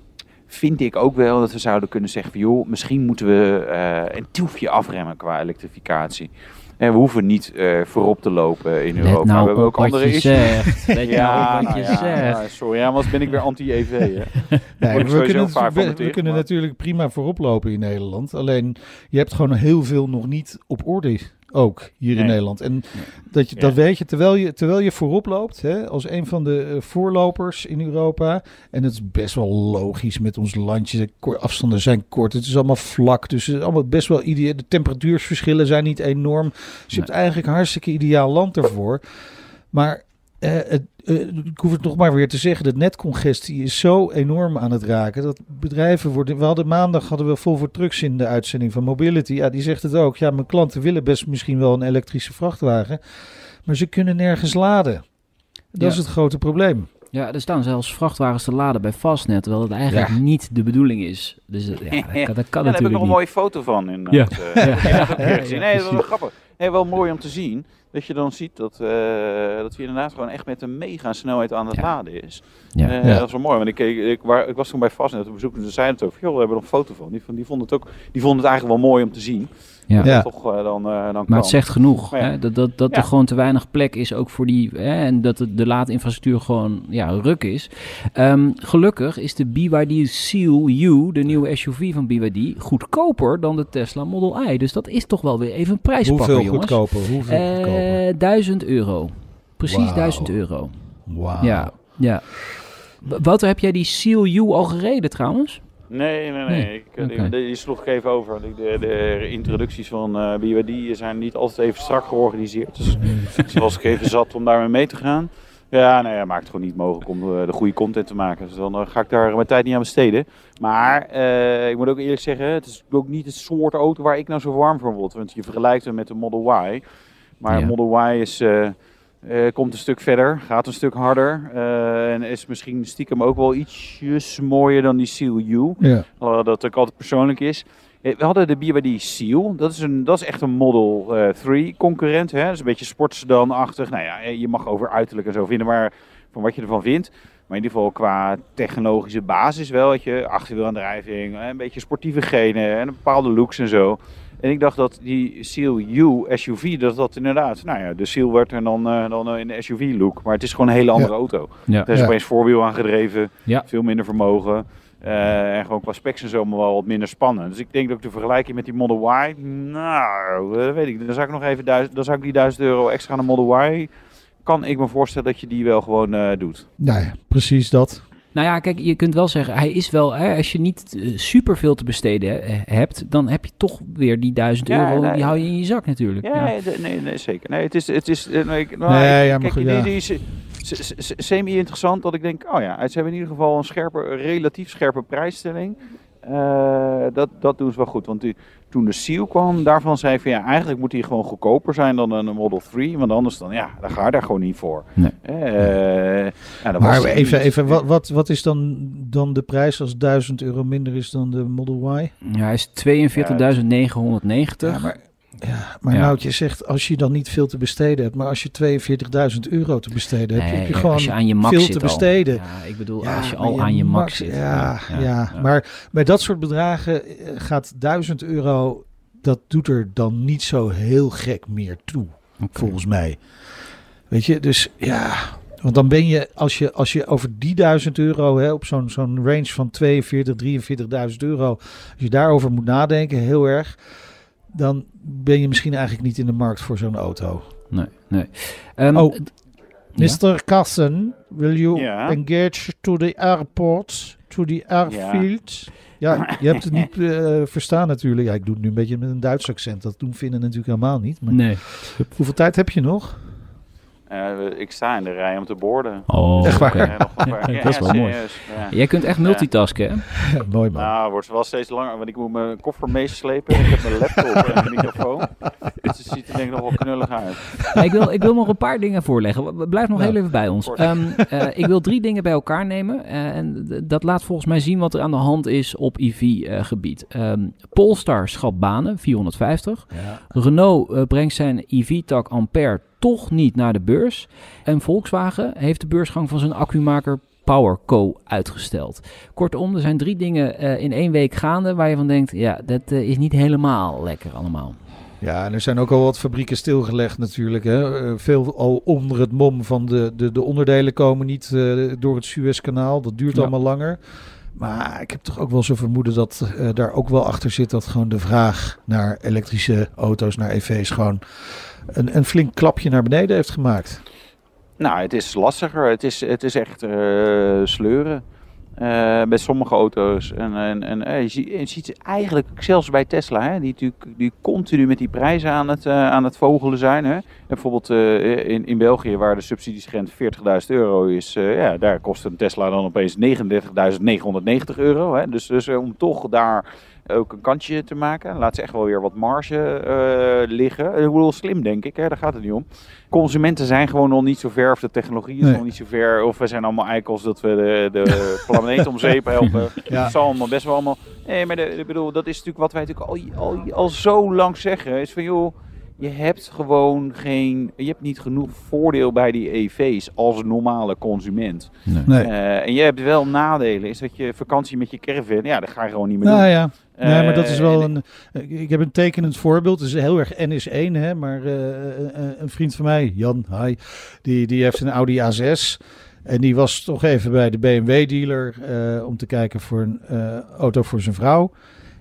Vind ik ook wel dat we zouden kunnen zeggen van joh, misschien moeten we uh, een toefje afremmen qua elektrificatie. En we hoeven niet uh, voorop te lopen in Europa. Nou we hebben ook andere issues. Zegt. Let ja, nou wat je ja, zegt. Ja, sorry, anders ben ik weer anti-EV. nee, we kunnen, we, we kunnen natuurlijk prima voorop lopen in Nederland. Alleen je hebt gewoon heel veel nog niet op orde ook hier nee. in Nederland. En dat, je, dat weet je terwijl, je terwijl je voorop loopt, hè, als een van de uh, voorlopers in Europa. En het is best wel logisch met ons landje. De afstanden zijn kort, het is allemaal vlak. Dus het is allemaal best wel ideaal. De temperatuursverschillen zijn niet enorm. Dus je nee. hebt eigenlijk een hartstikke ideaal land ervoor. Maar uh, het, uh, ik hoef het nog maar weer te zeggen, de netcongestie is zo enorm aan het raken. Dat bedrijven worden. We hadden maandag hadden we Volvo Trucks in de uitzending van Mobility. Ja, die zegt het ook. Ja, mijn klanten willen best misschien wel een elektrische vrachtwagen. Maar ze kunnen nergens laden. Dat ja. is het grote probleem. Ja, er staan zelfs vrachtwagens te laden bij Fastnet, terwijl het eigenlijk ja. niet de bedoeling is. Dus ja, dat kan, dat kan ja, natuurlijk daar heb ik nog een mooie foto van. In, ja. Het, uh, ja. Nee, dat is wel grappig. Nee, wel mooi om te zien dat je dan ziet dat, uh, dat hij inderdaad gewoon echt met een mega snelheid aan het ja. laden is. Ja. Uh, ja. Dat is wel mooi, want ik, keek, ik, waar, ik was toen bij Fastnet op bezoek en ze zeiden het ook. Joh, we hebben er een foto van. Die, die vonden het ook, die vonden het eigenlijk wel mooi om te zien. Ja. ja. Toch, uh, dan, dan maar kan. het zegt genoeg. Hè? Dat, dat, dat er gewoon te weinig plek is ook voor die. Hè? En dat de, de laadinfrastructuur gewoon ja, ruk is. Um, gelukkig is de BYD Seal U, de nieuwe SUV van BYD, goedkoper dan de Tesla Model I. Dus dat is toch wel weer even een prijspakker, Hoeveel jongens. goedkoper? Hoeveel Uh, goedkoper? 1000 euro. Precies. 1000 euro. Wauw. Ja, ja. Wouter, heb jij die Seal U al gereden trouwens? Nee, nee, nee. Nee, Ik, eh, die, die sloeg ik even over. De, de, de introducties van uh, BYD zijn niet altijd even strak georganiseerd. Dus, dus was ik even zat om daarmee mee te gaan. Ja, nee, maakt het gewoon niet mogelijk om uh, de goede content te maken. Dus dan uh, ga ik daar mijn tijd niet aan besteden. Maar uh, ik moet ook eerlijk zeggen, het is ook niet het soort auto waar ik nou zo warm voor word. Want je vergelijkt hem met de Model Y. Maar Ja. Model Y is, eh, eh, komt een stuk verder, gaat een stuk harder. eh, en is misschien stiekem ook wel ietsjes mooier dan die Seal U. Ja. Alhoewel dat ook altijd persoonlijk is. Eh, We hadden de BYD Seal. Dat is, een, dat is echt een Model eh, 3 concurrent. Hè? Dat is een beetje sportsedan-achtig. Nou ja, je mag over uiterlijk en zo vinden, maar van wat je ervan vindt. Maar in ieder geval qua technologische basis wel. Weet je, achterwielaandrijving, een beetje sportieve genen en een bepaalde looks en zo. En ik dacht dat die Seal U SUV, dat dat inderdaad, nou ja, de Seal werd er dan, eh, dan in de SUV look. Maar het is gewoon een hele andere Ja. auto. Ja. Er is Ja. opeens voorwiel aangedreven, Ja. veel minder vermogen. eh, en gewoon qua specs en zo maar wel wat minder spannend. Dus ik denk dat ik de vergelijking met die Model Y, nou, eh, weet ik, dan zou ik nog even duizend, dan zou ik die 1000 euro extra aan de Model Y, kan ik me voorstellen dat je die wel gewoon eh, doet. Nou ja, precies dat. Nou ja, kijk, je kunt wel zeggen, hij is wel, hè, als je niet uh, super veel te besteden eh, hebt, dan heb je toch weer die 1000 Ja, euro, nee. die hou je in je zak natuurlijk. Ja, Ja. nee, nee, nee, zeker. Nee, het is, het is, eh, nee, ik- nou, Nee, ja, maar kijk, goed, die, ja. die is eh, semi-interessant dat ik denk, oh ja, ze hebben in ieder geval een scherpe, relatief scherpe prijsstelling. Eh, dat, dat doen ze wel goed, want die, toen de Seal kwam, daarvan zei ik van ja, eigenlijk moet die gewoon goedkoper zijn dan een Model 3, want anders dan, ja, dan ga je daar gewoon niet voor. Nee. Eh, ja, dat Maar was even, niet- even wat, wat, wat is dan, dan de prijs als 1000 euro minder is dan de Model Y? Ja, hij is 42.990. Ja, maar, ja, maar Ja. Noutje zegt als je dan niet veel te besteden hebt, maar als je 42.000 euro te besteden hebt, heb je gewoon als je aan je max veel te besteden. Ja, ik bedoel, Ja, als je al aan je max max- zit. Ja, ja, maar bij dat soort bedragen eh, gaat 1000 euro dat doet er dan niet zo heel gek meer toe, volgens mij. Weet je, dus ja, want dan ben je, als je, als je over die 1000 euro hè, op zo'n zo'n range van 42, 43.000 euro, als je daarover moet nadenken, heel erg, dan ben je misschien eigenlijk niet in de markt voor zo'n auto. Nee, nee. Um, oh, Mr. Kassen, will you engage to the airport, to the airfield? Ja. ja, je hebt het niet uh, verstaan natuurlijk. Ja, ik doe het nu een beetje met een Duits accent. Dat doen vinden natuurlijk helemaal niet. Maar nee. Hoeveel tijd heb je nog? Uh, ik sta in de rij om te borden. Oh, echt waar? Ja, dat is wel mooi. Jij kunt echt multitasken, hè? mooi man. Nou, wordt wel steeds langer, want ik moet mijn koffer meeslepen. ik heb mijn laptop en mijn microfoon. Dus het ziet er denk ik nog wel knullig uit. ik, wil, ik wil nog een paar dingen voorleggen. Blijf nog heel even bij ons. Um, uh, ik wil drie dingen bij elkaar nemen. Uh, en dat laat volgens mij zien wat er aan de hand is op EV-gebied. Um, Polestar schapt banen, 450. Ja. Renault brengt zijn EV-tak Ampère toch niet naar de beurs. En Volkswagen heeft de beursgang van zijn accumaker PowerCo uitgesteld. Kortom, er zijn drie dingen uh, in één week gaande waar je van denkt, ja, dat uh, is niet helemaal lekker allemaal. Ja, en er zijn ook al wat fabrieken stilgelegd natuurlijk. Hè. Uh, veel al onder het mom van de, de, de onderdelen komen niet door het Suezkanaal. Dat duurt ja. allemaal langer. Maar ik heb toch ook wel zo vermoeden dat daar ook wel achter zit dat gewoon de vraag naar elektrische auto's, naar EV's, gewoon een, een flink klapje naar beneden heeft gemaakt. Nou, het is lastiger. Het is, het is echt uh, sleuren. Uh, bij sommige auto's. En, en, en uh, je, ziet, je, ziet, eigenlijk zelfs bij Tesla, hè, die natuurlijk die continu met die prijzen aan het, uh, aan het vogelen zijn. Hè. Bijvoorbeeld in, in België, waar de subsidiegrens 40.000 euro is, ja, daar kost een Tesla dan opeens 39.990 euro. Hè. Dus, dus om toch daar ook een kantje te maken. Laat ze echt wel weer wat marge uh, liggen. Ik bedoel, slim denk ik, hè? daar gaat het niet om. Consumenten zijn gewoon nog niet zo ver, of de technologie is nog niet zo ver, of we zijn allemaal eikels dat we de, de planeet om zeep helpen. ja. Dat zal allemaal best wel allemaal... Nee, maar de, bedoel, dat is natuurlijk wat wij natuurlijk al, al, al zo lang zeggen, is van joh je hebt gewoon geen, je hebt niet genoeg voordeel bij die EV's als normale consument. Nee. Uh, en je hebt wel nadelen, is dat je vakantie met je caravan, ja, dat ga je gewoon niet meer nou, doen. Ja. Nee, maar dat is wel een. Ik heb een tekenend voorbeeld. Het is heel erg NS1, hè. Maar uh, een vriend van mij, Jan, hi, die, die heeft een Audi A6. En die was toch even bij de BMW-dealer uh, om te kijken voor een auto voor zijn vrouw.